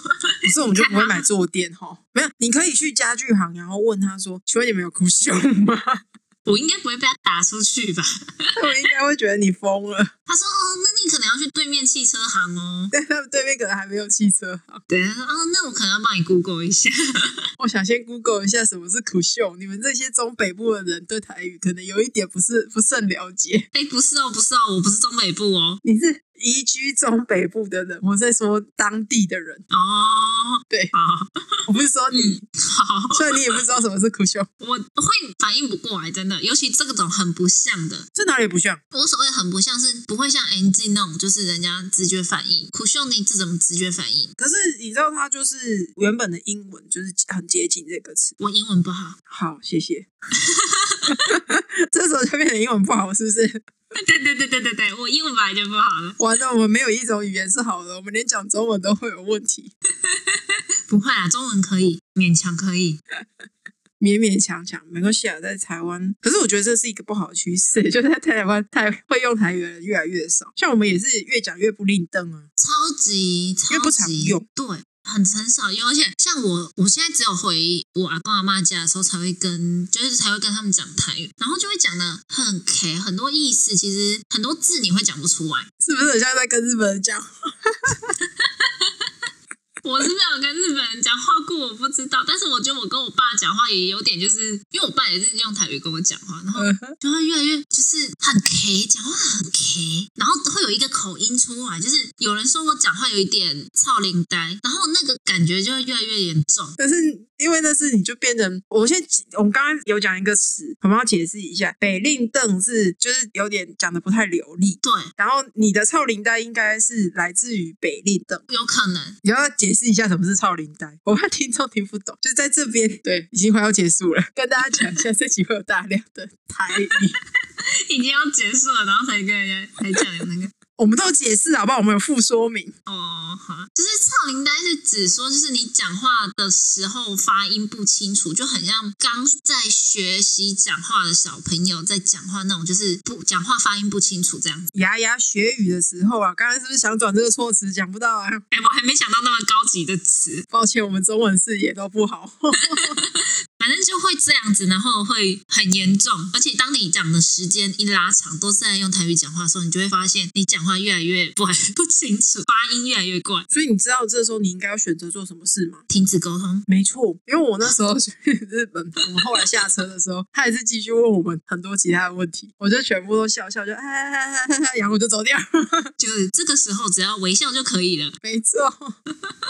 可是我们就不会买坐垫哈。没有，你可以去家具行，然后问他说：“请问你们有苦秀吗 我应该不会被他打出去吧？？”他们应该会觉得你疯了。他说：“哦，那你可能要去对面汽车行哦。但他们对面可能还没有汽车行。”对，他说：“哦，那我可能要帮你 Google 一下。我想先 Google 一下什么是苦秀。你们这些中北部的人对台语可能有一点不是不甚了解。”哎，不是哦，不是哦，我不是东北部哦。你是移居中北部的人，我在说当地的人，哦，对好，嗯我不是说你。好，虽然你也不知道什么是苦秀，我会反应不过来，真的，尤其这种很不像的，这哪里不像？我所谓很不像是不会像 NG 那种，就是人家直觉反应，苦秀你这种直觉反应，可是你知道，它就是原本的英文就是很接近这个词。我英文不好， 好，谢谢。 这时候就变成英文不好，是不是？ 对对对对对对，我英文本来就不好了，完了，我们没有一种语言是好的，我们连讲中文都会有问题，不会啊，中文可以，勉强可以，勉勉强强，没关系啊。在台湾，可是我觉得这是一个不好的趋势， 就在台湾，台会用台语的人越来越少。像我们也是越讲越不吝登啊。超级超级因为不常用，对，很很少用。而且像我，我现在只有回我阿公阿妈家的时候才会跟，就是才会跟他们讲台语，然后就会讲的很 K，很多意思其实很多字你会讲不出来。是不是很像在跟日本人讲？我是没有跟日本人讲话过，我不知道。但是我觉得我跟我爸讲话也有点，就是因为我爸也是用台语跟我讲话，然后嗯哼就会越来越就是很 K，讲话很 K，然后会有一个口音出来，就是有人说我讲话有一点操灵呆，然后那个感觉就会越来越严重。但是因为那是你就变成，我先我们刚刚有讲一个词，我们要解释一下，北令邓是就是有点讲的不太流利。对，然后你的超龄带应该是来自于北令邓，有可能。 你要解释一下什么是超龄带，我怕听众听不懂。就在这边，对，已经快要结束了，跟大家讲一下，这集会有大量的台语， 已经要结束了，然后才跟人家才讲有那个。我们都有解释好不好？我们有附说明，哦，好啊，就是唱铃呆是指说，就是你讲话的时候发音不清楚，就很像刚在学习讲话的小朋友在讲话那种，就是不讲话发音不清楚这样子。牙牙学语的时候啊，刚刚是不是想转这个措辞讲不到啊？哎、我还没想到那么高级的词，抱歉，我们中文视野都不好。 反正就会这样子，然后会很严重。而且当你讲的时间一拉长，都是在用台语讲话的时候，你就会发现你讲话越来越不不清楚，发音越来越怪，所以你知道这时候你应该要选择做什么事吗？停止沟通。没错，因为我那时候去日本，我们后来下车的时候，他也是继续问我们很多其他的问题，我就全部都笑笑，就哎哎哎哎哎，然后我就走掉。就是这个时候只要微笑就可以了。没错，